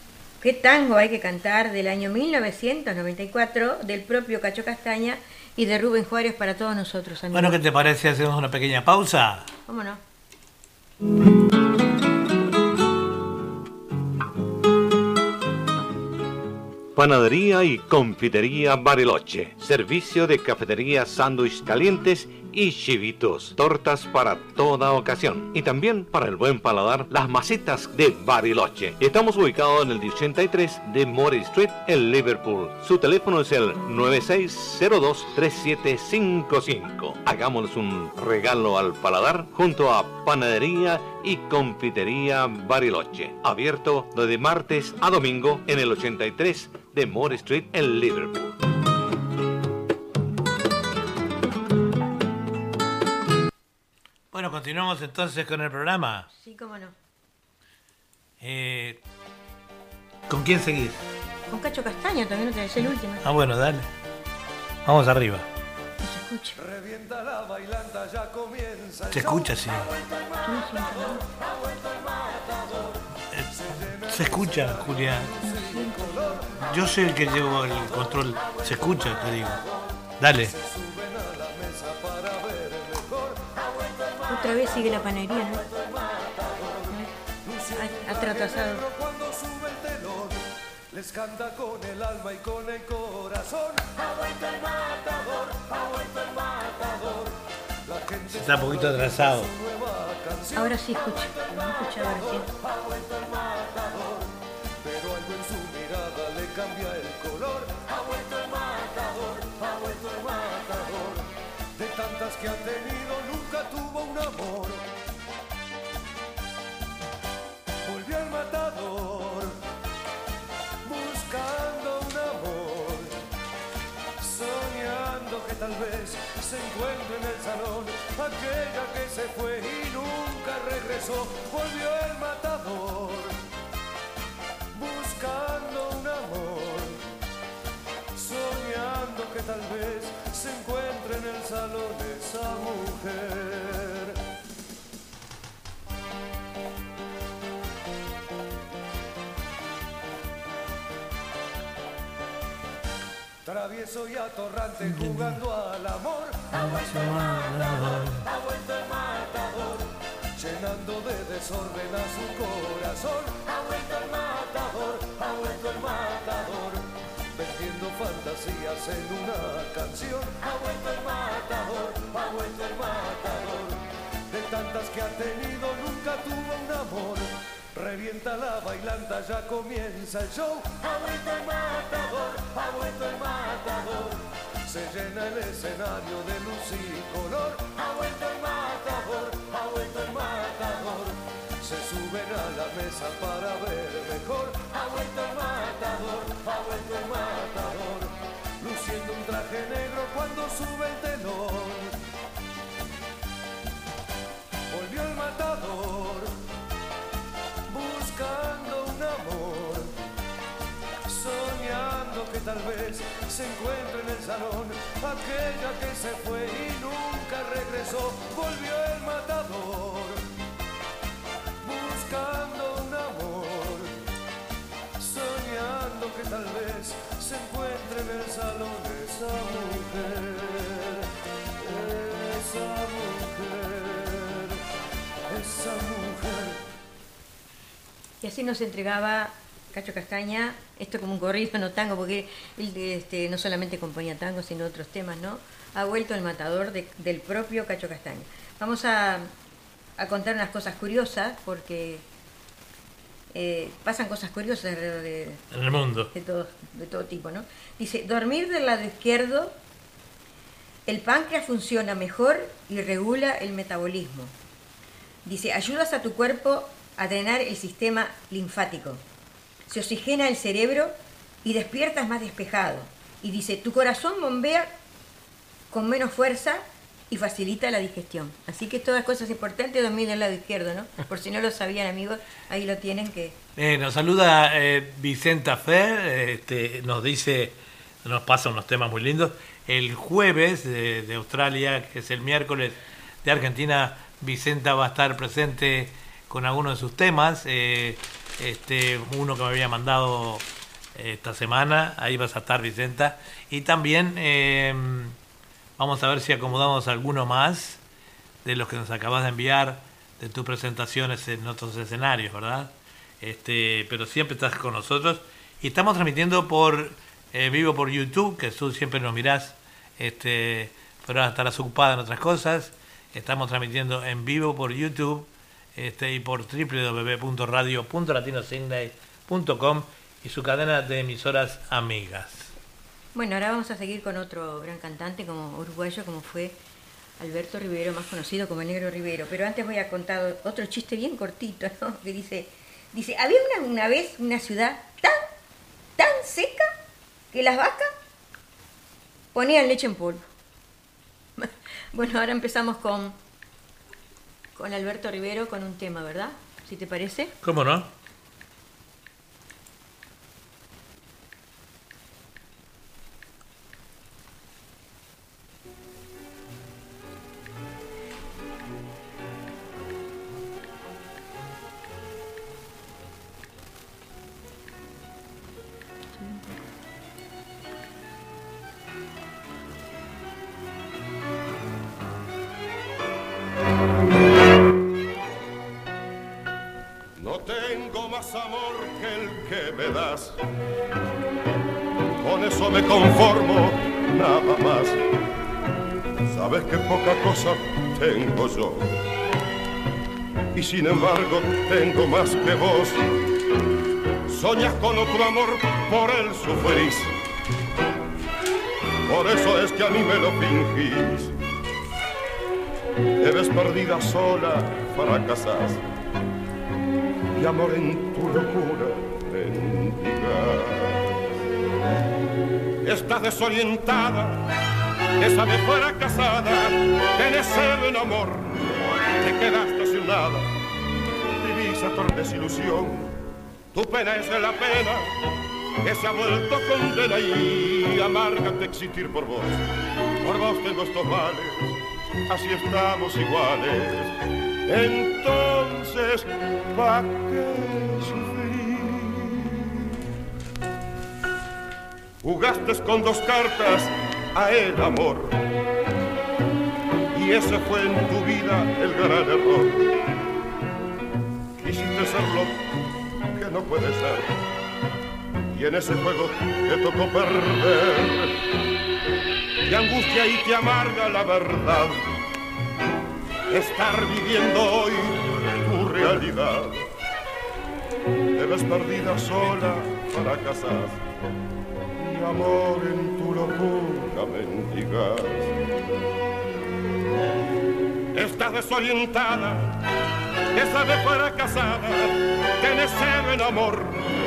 ¿Qué tango hay que cantar del año 1994 del propio Cacho Castaña y de Rubén Juárez para todos nosotros, amigos? Bueno, ¿qué te parece? Hacemos una pequeña pausa. ¿Cómo no? Panadería y confitería Bariloche. Servicio de cafetería, sándwich calientes y chivitos. Tortas para toda ocasión. Y también para el buen paladar, las masitas de Bariloche. Estamos ubicados en el 83 de Mori Street en Liverpool. Su teléfono es el 9602-3755. Hagámosles un regalo al paladar junto a Panadería y Confitería Bariloche. Abierto desde martes a domingo en el 83 de Moore Street en Liverpool. Bueno, continuamos entonces con el programa. Sí, cómo no. Eh, ¿Con quién seguís? Con Cacho Castaña también, no es el último. Ah, bueno, dale. Vamos arriba. No se escucha. Revienta la bailanta, ya comienza Se escucha, sí. Se escucha, Julián. Yo soy el que llevo el control. Se escucha, te digo. Dale. Otra vez sigue la panería, ¿no? Atrasado. Cuando sube el telón, les canta con el alma y con el corazón. Ha vuelto el matador, ha vuelto el matador. La gente Está un poquito atrasado. Ahora sí escucha. No escuchaba recién. pero algo en su mirada le cambia el que ha tenido, nunca tuvo un amor. Volvió el matador, buscando un amor, soñando que tal vez se encuentre en el salón aquella que se fue y nunca regresó. Volvió el matador, que tal vez se encuentre en el salón esa mujer. Travieso y atorrante jugando al amor. Ha vuelto el matador, ha vuelto el matador, llenando de desorden a su corazón. Ha vuelto el matador, ha vuelto el matador, vendiendo fantasías en una canción. Ha vuelto el matador, ha vuelto el matador, de tantas que ha tenido nunca tuvo un amor. Revienta la bailanta, ya comienza el show. Ha vuelto el matador, ha vuelto el matador. Se llena el escenario de luz y color. Ha vuelto el matador, ha vuelto el matador. Se suben a la mesa para ver mejor. El matador. Luciendo un traje negro cuando sube el telón. Volvió el matador buscando un amor, soñando que tal vez se encuentre en el salón aquella que se fue y nunca regresó, volvió el matador, tal vez se encuentre en el salón esa mujer, esa mujer, esa mujer. Y así nos entregaba Cacho Castaña, esto como un corrido, no tango, porque él este, no solamente componía tango, sino otros temas, ¿no? Ha vuelto el matador de- del propio Cacho Castaña. Vamos a contar unas cosas curiosas, porque eh, pasan cosas curiosas alrededor de, En el mundo. de todo, de todo tipo, ¿no? Dice, dormir del lado izquierdo, el páncreas funciona mejor y regula el metabolismo. Dice, ayudas a tu cuerpo a drenar el sistema linfático. Se oxigena el cerebro y despiertas más despejado. Y dice, tu corazón bombea con menos fuerza y facilita la digestión. Así que todas cosas importantes dormir del lado izquierdo, ¿no? Por si no lo sabían amigos, ahí lo tienen que... Eh, nos saluda eh, Vicenta Fer, eh, este, nos dice, nos pasa unos temas muy lindos. El jueves de, de Australia, que es el miércoles de Argentina, Vicenta va a estar presente con algunos de sus temas. eh, este, uno que me había mandado eh, esta semana, ahí vas a estar Vicenta. Y también eh, vamos a ver si acomodamos alguno más de los que nos acabas de enviar de tus presentaciones en otros escenarios, ¿verdad? Este, pero siempre estás con nosotros y estamos transmitiendo por eh, vivo por YouTube, que tú siempre nos mirás, este, pero estarás ocupada en otras cosas. Estamos transmitiendo en vivo por YouTube este, y por www.radio.latinosidney.com y su cadena de emisoras amigas. Bueno, ahora vamos a seguir con otro gran cantante como uruguayo, como fue Alberto Rivero, más conocido como el Negro Rivero. Pero antes voy a contar otro chiste bien cortito, ¿no? Que dice, dice, había una, una vez una ciudad tan, tan seca que las vacas ponían leche en polvo. Bueno, ahora empezamos con, con Alberto Rivero con un tema, ¿verdad? Si te parece. ¿Cómo no? Sin embargo tengo más que vos. Soñas con otro amor, por él sufrís. Por eso es que a mí me lo fingís. Te ves perdida sola, fracasás y amor en tu locura mendigas. Estás desorientada, esa vez fuera casada, tenés sed amor, te quedaste sin nada, vivís a torpe desilusión, tu pena es la pena que se ha vuelto condena y amarga de existir por vos. Por vos tengo estos males, así estamos iguales. Entonces, ¿pa' qué sufrir? Jugaste con dos cartas a el amor. Y ese fue en tu vida el gran error. Quisiste ser lo que no puede ser. Y en ese juego te tocó perder. Te angustia y te amarga la verdad. Estar viviendo hoy tu realidad. Te ves perdida sola, fracasada y amor en tu locura mendigas. Estás desorientada, esa de fuera casada, tienes cero en amor,